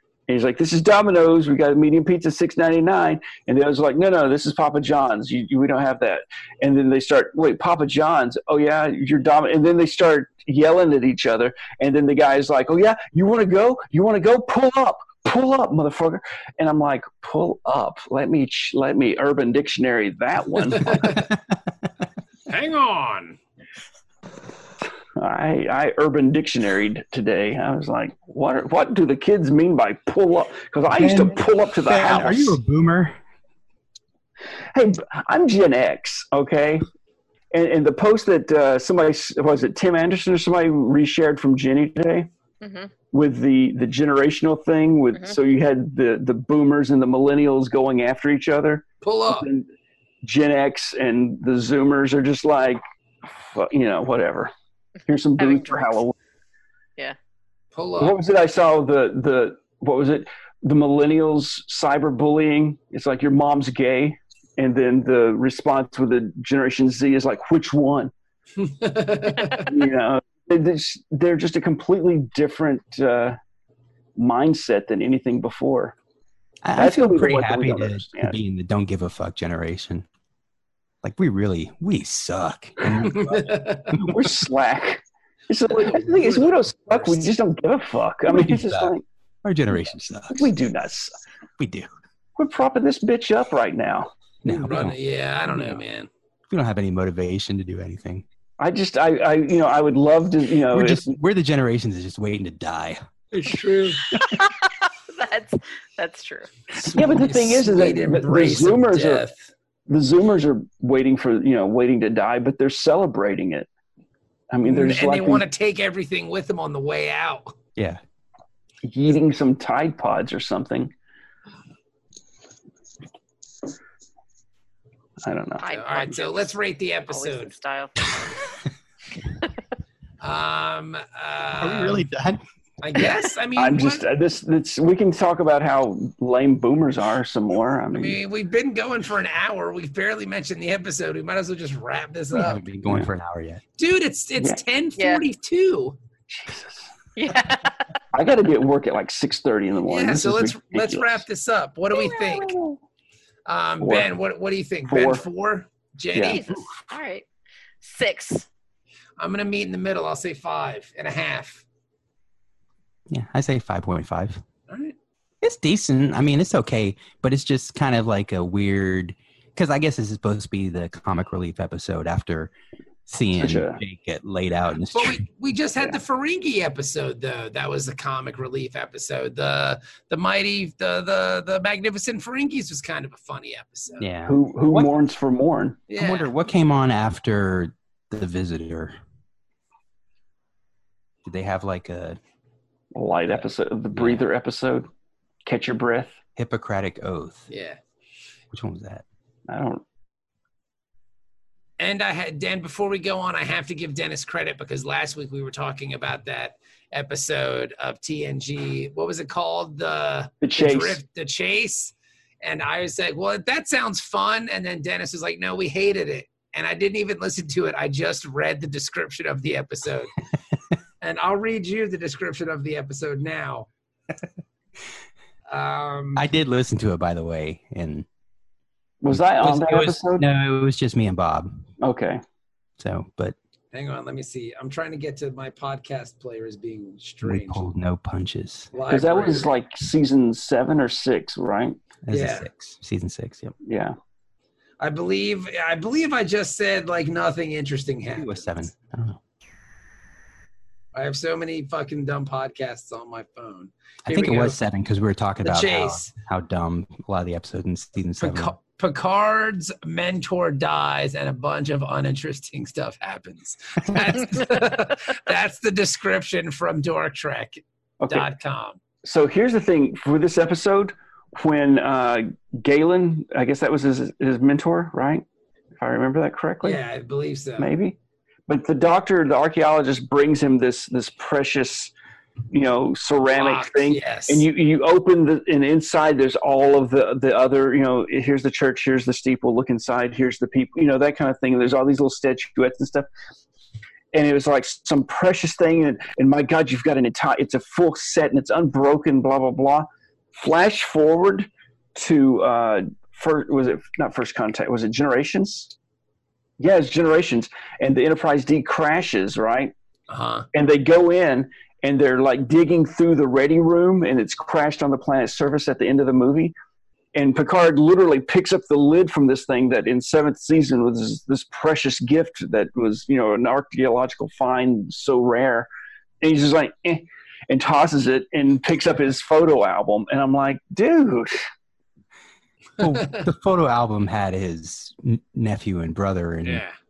And he's like, "This is Domino's. We got a medium pizza, six ninety nine. And the others are like, "No, no, this is Papa John's. You, you, we don't have that." And then they start, "Wait, Papa John's? Oh yeah, you're Dom." And then they start yelling at each other. And then the guy's like, "Oh yeah, you want to go? You want to go? Pull up, pull up, motherfucker!" And I'm like, "Pull up. Let me ch- let me Urban Dictionary that one. Hang on. I I Urban Dictionaried today. I was like, what are, what do the kids mean by pull up? Because I used to Ben- pull up to the Man, house. are you a boomer? hey, I'm Gen X, okay? And, and the post that uh, somebody was it Tim Anderson or somebody reshared from Jenny today. hmm with the the generational thing with Mhm. so you had the the boomers and the millennials going after each other Pull up. and gen x and the zoomers are just like fu- you know whatever here's some Having booze for drinks. halloween Pull what up. was it i saw the the what was it the millennials cyberbullying it's like your mom's gay and then the response with the generation z is like which one you know they're just, they're just a completely different uh, mindset than anything before I, I That's feel the pretty one that we happy to, don't to understand. be in the don't give a fuck generation. Like we really, we suck. And we're slack it's like, I think it's, we don't suck we just don't give a fuck i We mean do it's just suck. like our generation sucks. we do not suck. We do. we're propping this bitch up right now No, we Run don't, it. yeah, I don't know, man. we don't have any motivation to do anything. i just i i you know i would love to you know we're if- just we're the generations that's just waiting to die. It's true. That's that's true. Yeah, but the thing is, is that the- the Zoomers are- the zoomers are waiting for you know waiting to die but they're celebrating it i mean they're Mm, and just they like want to take everything with them on the way out. Yeah. eating some tide pods or something i don't know I, All right, so let's rate the episode. style. Um, uh, Are we really done? I guess. I mean, I'm what- just uh, this. This we can talk about how lame boomers are some more. I I mean, mean, we've been going for an hour. We've barely mentioned the episode. We might as well just wrap this uh, We up, haven't been going for an hour yet. dude. It's it's Yeah. ten forty two. Yeah. I got to be at work at like six thirty in the morning. Yeah, This so is let's let's ridiculous. wrap this up. What do we think? Um, Four. Ben, what what do you think? Ben Four. four, Jenny. Jesus. All right. Six. I'm gonna meet in the middle. I'll say five and a half. Yeah, I say five point five. All right. It's decent. I mean, it's okay, but it's just kind of like a weird because I guess this is supposed to be the comic relief episode after seeing Such a- Jake get laid out in the But street. we, we just had the Ferengi episode though. That was the comic relief episode. The the mighty the the the magnificent Ferengis was kind of a funny episode. Yeah. Who who What- mourns for mourn? Yeah. I wonder what came on after the visitor. Did they have like a Light episode, the breather episode, catch your breath. Hippocratic oath? Yeah. Which one was that? I don't. And I had Dan. Before we go on, I have to give Dennis credit because last week we were talking about that episode of TNG. What was it called? The the The chase. drift, the chase, And I was like, well, that sounds fun. And then Dennis was like, no, we hated it. And I didn't even listen to it. I just read the description of the episode. and I'll read you the description of the episode now. Um, I did listen to it, by the way, and Was I it on that it was, episode? No, it was just me and Bob. Okay. So, but hang on, let me see. I'm trying to get to my podcast player is being we strange. pulled no punches. Because that Library. was like season seven or six, right? That was a Yeah. six, season six. Yep, Yeah. I believe I believe I just said like nothing interesting maybe happened. it was seven. I don't know. I have so many fucking dumb podcasts on my phone. I Here think it we go. was seven because we were talking The about how, Chase. how dumb a lot of the episodes in season seven. Pica- Picard's mentor dies and a bunch of uninteresting stuff happens. That's the, that's the description from dorktrek.com. Okay. So here's the thing for this episode, when uh, Galen, I guess that was his his mentor, right? If I remember that correctly, Yeah, I believe so. maybe. But the doctor, the archaeologist, brings him this this precious, you know, ceramic Fuck, thing, Yes. and you you open the and inside there's all of the the other you know here's the church here's the steeple look inside here's the people you know that kind of thing and there's all these little statuettes and stuff and it was like some precious thing and, and my god you've got an entire it's a full set and it's unbroken blah blah blah flash forward to uh first was it not first contact was it generations yeah it's generations and the enterprise d crashes right uh-huh. and they go in and they're like digging through the ready room and it's crashed on the planet's surface at the end of the movie and picard literally picks up the lid from this thing that in seventh season was this, this precious gift that was you know an archaeological find so rare and he's just like eh, and tosses it and picks up his photo album and i'm like dude Well, the photo album had his n- nephew and brother and Yeah.